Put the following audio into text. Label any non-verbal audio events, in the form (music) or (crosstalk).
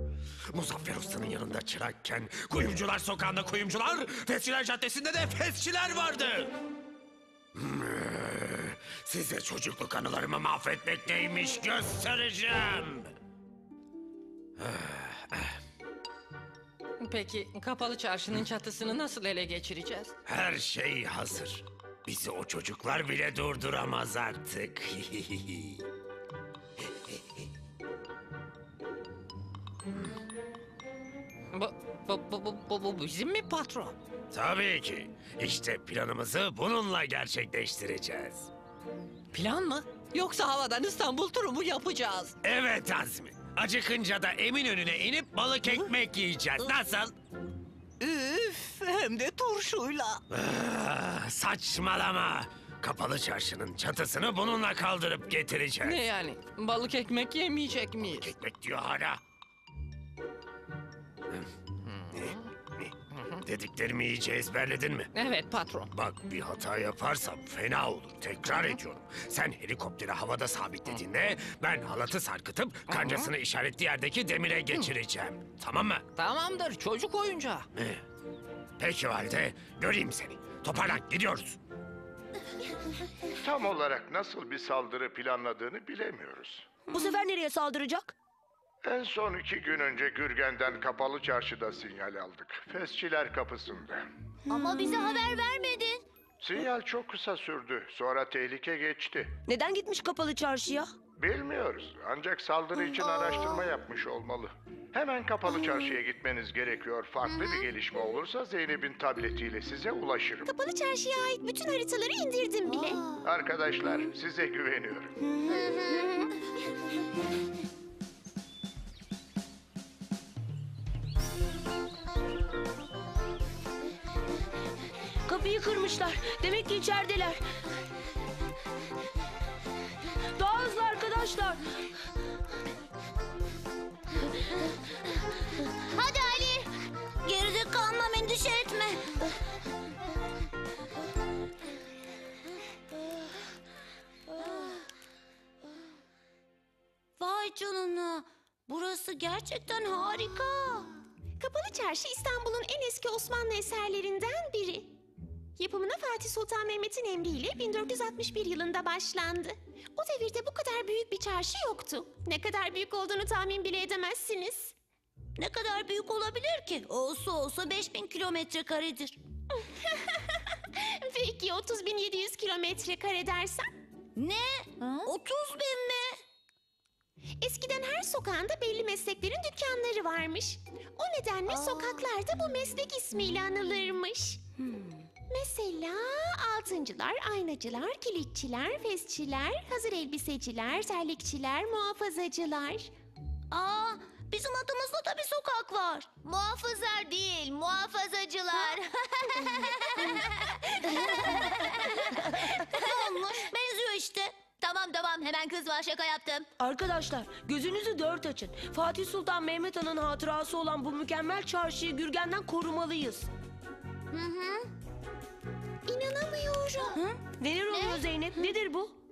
Muzaffer Usta'nın yanında çırakken kuyumcular sokağında kuyumcular, Fesçiler Caddesi'nde de fesçiler vardı. Size çocukluk anılarımı mahvetmek neymiş göstereceğim. Peki kapalı çarşının çatısını nasıl ele geçireceğiz? Her şey hazır. Bizi o çocuklar bile durduramaz artık. Bu, bu, bu, bu, bu, bu bizim mi patron? Tabii ki. İşte planımızı bununla gerçekleştireceğiz. Plan mı? Yoksa havadan İstanbul turu mu yapacağız? Evet Azmi. Acıkınca da Eminönü'ne inip balık ekmek yiyeceğiz. Nasıl? Üf, hem de turşuyla. Ah, saçmalama. Kapalı çarşının çatısını bununla kaldırıp getireceğiz. Ne yani? Balık ekmek yemeyecek miyiz? Ekmek diyor hala. Dediklerimi iyice ezberledin mi? Evet patron. Bak bir hata yaparsam fena olur. Tekrar ediyorum. Sen helikopteri havada sabitlediğinde ben halatı sarkıtıp kancasını işaretli yerdeki demire geçireceğim. Tamam mı? Tamamdır çocuk oyuncağı. Peki o halde göreyim seni. Toparlan gidiyoruz. Tam olarak nasıl bir saldırı planladığını bilemiyoruz. Bu sefer nereye saldıracak? En son iki gün önce Gürgen'den kapalı çarşıda sinyal aldık. Fesçiler kapısında. Ama bize haber vermedin. Sinyal çok kısa sürdü. Sonra tehlike geçti. Neden gitmiş kapalı çarşıya? Bilmiyoruz. Ancak saldırı için araştırma yapmış olmalı. Hemen kapalı çarşıya gitmeniz gerekiyor. Farklı bir gelişme olursa Zeynep'in tabletiyle size ulaşırım. Kapalı çarşıya ait bütün haritaları indirdim bile. Arkadaşlar size güveniyorum. Kapıyı kırmışlar. Demek ki içerideler. Daha hızlı arkadaşlar. Hadi Ali. Geride kalmam endişe etme. Vay canına. Burası gerçekten harika. Kapalı çarşı İstanbul'un en eski Osmanlı eserlerinden biri. Yapımına Fatih Sultan Mehmet'in emriyle 1461 yılında başlandı. O devirde bu kadar büyük bir çarşı yoktu. Ne kadar büyük olduğunu tahmin bile edemezsiniz. Ne kadar büyük olabilir ki? Olsa olsa 5000 kilometre karedir. (laughs) Peki 30.700 kilometre kare dersem? Ne? 30 bin mi? Eskiden her sokağında belli mesleklerin dükkanları varmış. O nedenle sokaklarda bu meslek ismiyle anılırmış. Mesela altıncılar, aynacılar, kilitçiler, fesçiler, hazır elbiseciler, terlikçiler, muhafazacılar. Aa, bizim adımızda da bir sokak var. Muhafızlar değil, muhafazacılar. ne (laughs) olmuş? Benziyor işte. Tamam tamam hemen kız var şaka yaptım. Arkadaşlar gözünüzü dört açın. Fatih Sultan Mehmet Han'ın hatırası olan bu mükemmel çarşıyı Gürgen'den korumalıyız. İnanamıyorum. Neler oluyor Zeynep? Nedir bu?